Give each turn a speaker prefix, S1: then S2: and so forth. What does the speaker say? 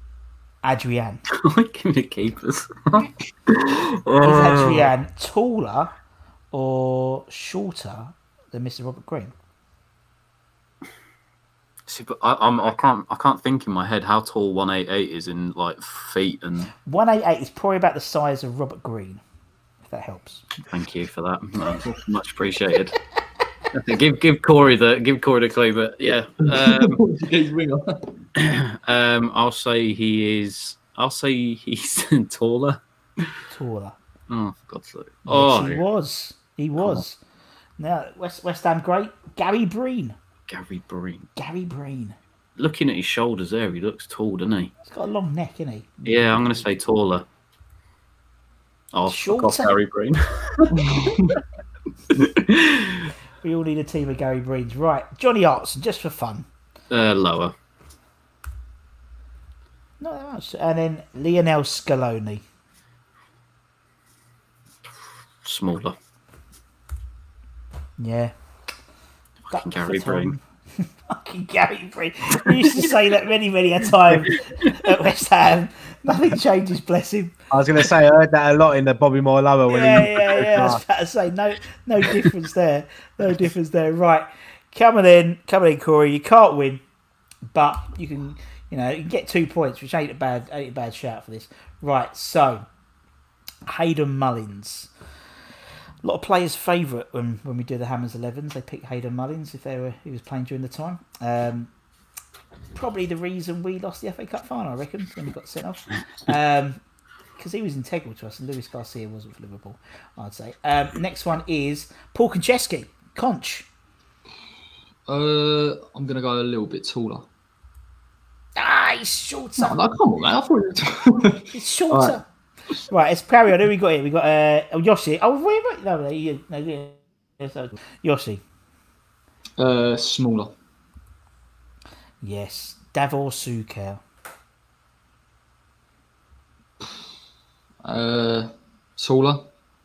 S1: Adrian.
S2: Give me keepers.
S1: Is Adrian taller or shorter than Mr. Robert Green?
S2: See, but I, I'm, I can't I can't think in my head how tall 188 is in like feet and
S1: 188 is probably about the size of Robert Green, if that helps.
S2: thank you for that. No, much appreciated. give give Corey the give Corey the clue, but yeah. Um,
S3: He's winger.
S2: um, I'll say he is. I'll say he's taller.
S1: Taller.
S2: Oh, for God's sake!
S1: Yes,
S2: Oh,
S1: he was. He was. Now, West, West Ham great. Gary Breen.
S2: Gary Breen.
S1: Gary Breen.
S2: Looking at his shoulders there, he looks tall, doesn't he?
S1: He's got a long neck, isn't he?
S2: Yeah, I'm going to say taller. Oh, fuck off,
S1: Shorter.
S2: Gary Breen.
S1: We all need a team of Gary Breens. Right, Johnny Artson, just for fun.
S2: uh, lower.
S1: Not that much. And then Lionel Scaloni.
S2: Smaller.
S1: Yeah.
S2: Fucking Gary. Breen.
S1: Fucking Gary Breen. We used to say that many, many a time at West Ham. Nothing changes, bless him.
S4: I was going to say I heard that a lot in the Bobby Moore lower when
S1: Yeah,
S4: he
S1: yeah, yeah. I was about to say no, no difference there. No difference there. Right, coming in, coming in, Corey. You can't win, but you can, you know, you can get two points, which ain't a bad, ain't a bad shout for this. Right, so Hayden Mullins. A lot of players' favourite when, when we do the Hammers 11s. They pick Hayden Mullins if they were he was playing during the time. Um, probably the reason we lost the FA Cup final, I reckon, when he got sent off. Um, because he was integral to us, and Luis Garcia wasn't for Liverpool, I'd say. Um, next one is Paul Konchesky, Conch.
S3: Uh, I'm gonna go a little bit taller.
S1: Ah, he's shorter.
S3: No, no, come on, man. I thought you were
S1: He's shorter. Right, let's carry on. Who we got here? We got uh, oh, Yoshi. Oh, wait, wait, no, no, yeah, no, yeah, yes, uh, Yoshi.
S3: uh, smaller.
S1: Yes, Davor Suker.
S3: Uh, taller.